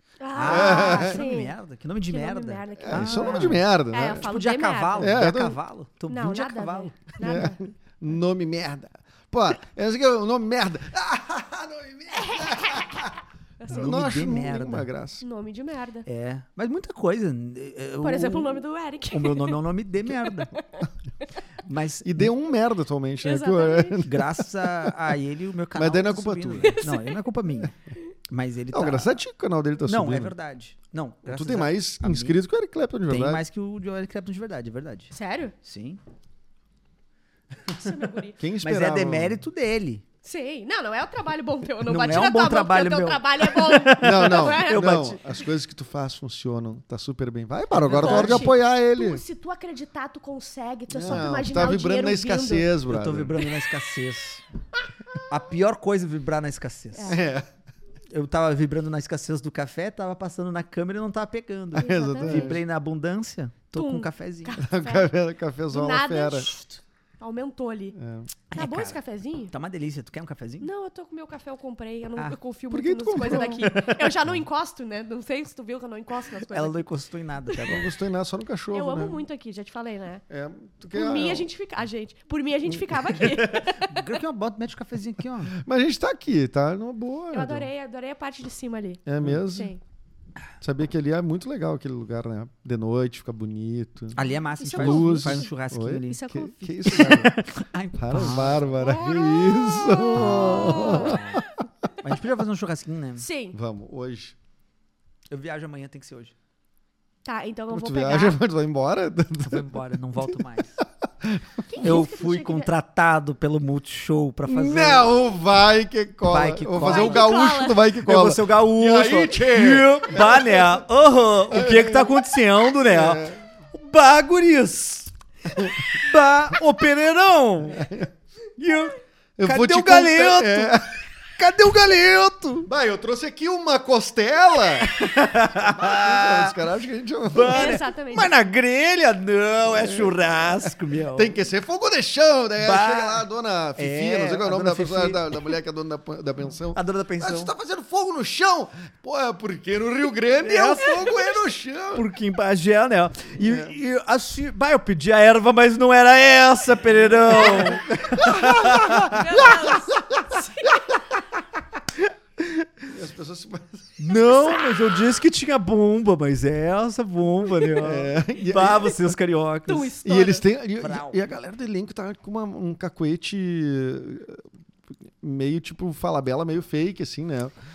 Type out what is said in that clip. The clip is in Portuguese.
Ah, que nome de sim. merda, que nome de Que nome merda. merda, que É, nome isso é um Ah. nome de merda, É, né? eu falo Tipo, de a de merda. cavalo, É, de a eu tô- cavalo. Tô Não, vindo de a nada, cavalo. velho. Nada. Nome merda. Pô, eu sei que é o nome merda. Ah, nome merda. Eu Nome não de acho merda. nenhuma graça. Assim, Nome de merda. É, mas muita coisa. eh, Por exemplo, o nome do Eric. O meu nome é um nome de merda. Mas E deu um merda atualmente, né? Que eu- Exatamente. graças a ele, o meu canal. Mas daí não é tá culpa subindo, tua. né? Não, ele não é culpa minha. Mas ele é. Não, tá. graças a ti que o canal dele tá não, subindo. é verdade. Não, Tu graças tem a- mais a mim, inscritos que o Eric Clapton, de Tem verdade. mais que o Joel Clapton de verdade, é verdade. Sério? Sim. Isso é meu guri. Quem Mas esperava? é demérito dele. Sim. Não, não é o trabalho bom teu. Eu não, Não bati é um na bom tua mão, trabalho porque o teu meu. trabalho é bom. é? Não, não, Eu não. bati. As coisas que tu faz funcionam. Tá super bem. Vai, Baro, agora é Verdade. hora de apoiar ele. Tu- se tu acreditar, tu consegue. Tu é só tu Não, tu imaginar tá o dinheiro vibrando na vindo. escassez, Eu tô brother. vibrando na escassez. A pior coisa é vibrar na escassez. É, Eu tava vibrando na escassez do café, tava passando na câmera e não tava pegando. exatamente. Vibrei na abundância, tô Tum. com um cafezinho. Café, cafezola Nada. fera. shh, Aumentou ali. Acabou É, esse cara. cafezinho? Tá uma delícia. Tu quer um cafezinho? Não, eu tô com o meu café, eu comprei. Eu não Ah. eu confio Por que muito nas tu coisas daqui. comprou? Eu já não encosto, né? Não sei se tu viu que eu não encosto nas coisas. Ela não encostou em nada até Não agora. gostei nada, só no cachorro. eu amo né? muito aqui, já te falei, né? É, tu Por quer- mim a gente ficava. A gente. Por mim a gente ficava aqui. Agora aqui, ó, bota, mete o cafezinho aqui, ó. Mas a gente tá aqui, tá? Numa boa. Eu né? adorei, adorei a parte de cima ali. É mesmo? Sim. Sabia que ali é muito legal aquele lugar, né? De noite, fica bonito. Ali é é- massa, a gente Isso é faz, um um- luzes. faz um churrasquinho Oi? ali. Isso é que, convite. que isso, cara? Ai, Para, pá. Bárbara, que isso? A gente podia fazer um churrasquinho, né? Sim. Vamos, hoje. Eu viajo amanhã, tem que ser hoje. Tá, então eu tu vou pegar. viaja, mas vai embora? Eu vou embora, não volto mais. Quem Eu disse que tu fui tinha que- contratado pelo Multishow pra fazer. Não, vai que cola. Vai que Eu Vou cola. fazer o Vai que gaúcho cola. do vai que Eu vou cola. ser é o gaúcho. E aí, tchê? Ih, Bah, né? Aham. O que que tá acontecendo, né? É. Bah, guris. Bah, ô Pereirão. Ih, Eu Cadê vou te o contar- galeto? É. Cadê o galeto? Bah, eu trouxe aqui uma costela. Os caras acham que a gente... é Bah, né? Exatamente. Mas na grelha, não. É churrasco, meu. Tem que ser fogo de chão, né? Bah. Chega lá a dona Fifi, É, não sei qual é a o nome dona da, pessoa, Fifi. da, da mulher que é dona da, pan- da pensão. A dona da Ah, pensão. você tá fazendo fogo no chão? Pô, é porque no Rio Grande é o fogo é no chão. Porque em Bagé, né? E, É. e assim, bah, eu pedi a erva, mas não era essa, Pereirão. Meu Deus. As pessoas se... Não, mas eu disse que tinha bomba, mas é essa bomba, né? e- Bah, vocês cariocas. Tu E estoura. eles têm. E, e- Frau. e a galera do elenco tá com uma- um cacuete eh, meio tipo Falabella, meio fake, assim, né?